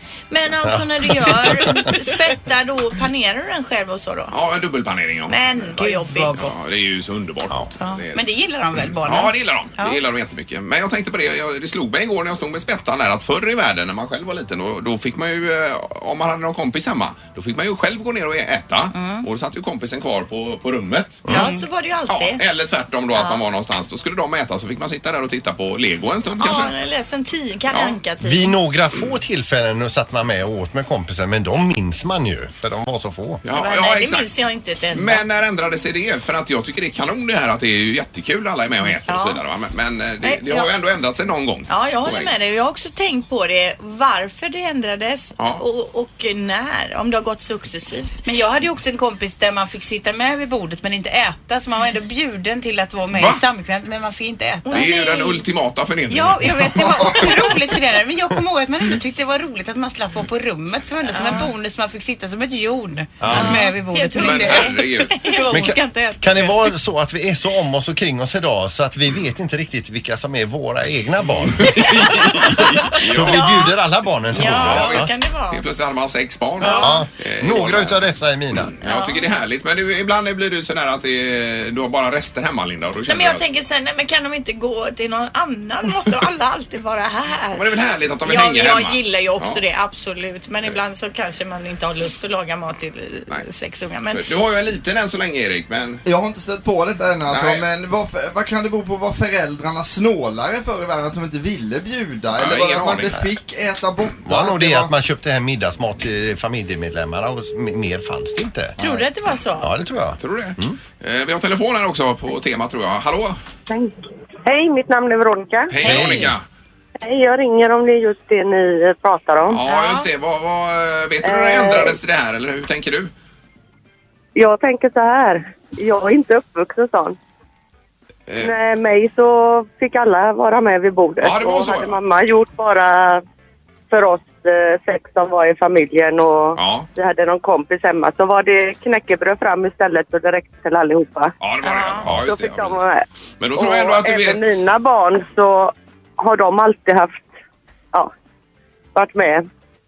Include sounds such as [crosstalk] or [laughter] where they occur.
Men alltså så när [laughs] du gör spettar då panerar du den själv och så då? Ja, en dubbelpanering ja. Men vad jobbigt. ja, det är ju så underbart. Ja, det är det. Men det gillar de väl barnen? Ja, det gillar de. Det gillar de jättemycket. Men jag tänkte på det, jag, det slog mig igår när jag stod med spettan där att förr i världen när man själv var liten då, då fick man ju, eh, om man hade någon kompis hemma, då fick man ju själv gå ner och äta och då satt ju kompisen kvar på, på rummet. Mm. Ja, så var det ju Ja, eh, alltid. eller tvärtom då att man var någonstans. Då skulle de äta så fick man sitta där och titta på lego en stund Ja, kanske. eller läs en tid, Ja. Kalle Anka-tid. Vid några få tillfällen nu satt man med och åt med kompisen men de minns man ju för de var så få. Ja, Nej, ja, det exakt. minns jag inte ett enda. Men när ändrade sig det? För att jag tycker det är kanon det här att det är ju jättekul alla är med och äter och Ja. så vidare. va? Men, men eh, det, Nej, det har ju ja. ändå ändrat sig någon gång. Ja, jag På håller vägen. med dig. Jag har också tänkt på det, varför det ändrades Ja. och, och när. Om det har gått successivt. Men jag hade ju också en kompis där man fick sitta med vid bordet men inte äta så man var ändå bjuden till att vara med Va? i samkvämt men man fick inte äta. Det är ju den ultimata förnedringen. Ja, jag vet. Det var otroligt förnedrande. Men jag kommer ihåg att man ändå tyckte det var roligt att man slapp vara på rummet. Så var det som en bonus. Man fick sitta som ett hjorn med vid bordet. Men herregud. Men kan, äta. kan det vara så att vi är så om oss och kring oss idag så att vi vet inte riktigt vilka som är våra egna barn? så vi bjuder alla barnen till [laughs] Ja, bordet. så va? kan det vara. Helt Plötsligt hade man sex barn. Ja, Eh, några barn. utav dessa är mina. Ja, Jag tycker det är härligt men du, ibland blir du sådär att det är, du har bara rester hemma Linda. Och då Nej, känner men jag att- tänker sen, nej men kan de inte gå till någon annan? Måste alla alltid vara här? Men det är väl härligt att de vill Ja, hänga jag hemma? gillar ju också Ja. det, absolut. Men ibland så kanske man inte har lust att laga mat till eh, Nej. sex unga. Men Du har ju en liten än så länge Erik men Jag har inte stött på detta än alltså, Nej. men varför, vad kan det bero på? Var föräldrarna snålare förr i världen? Att de inte ville bjuda? Eller var det ingen att man aning. inte fick äta borta? Var nog det var- [laughs] att man köpte hem middagsmat till familjemedlemmarna och s- m- mer fanns det inte. tror du att det var så? Ja, det tror jag. tror du det? Mm. Eh, Vi har telefon här också på tema tror jag. Hallå? Hej, mitt namn är Veronica. Hej, Veronica! Hej, jag ringer om det är just det ni eh, pratar om. Ja just det. Vad, vad, vet du när det Eh. ändrades det här eller hur tänker du? Jag tänker så här. Jag är inte uppvuxen sån. Eh. Med mig så fick alla vara med vid bordet. Ja, det var och så, hade ja. mamma gjort bara för oss eh, sex som var i familjen och Ja. vi hade någon kompis hemma så var det knäckebröd fram istället och direkt till allihopa. Ja det var det. Ja, Då just det. fick de vara Ja, med. precis. men då tror jag ändå att du även vet. mina barn så har de alltid haft, ja, varit med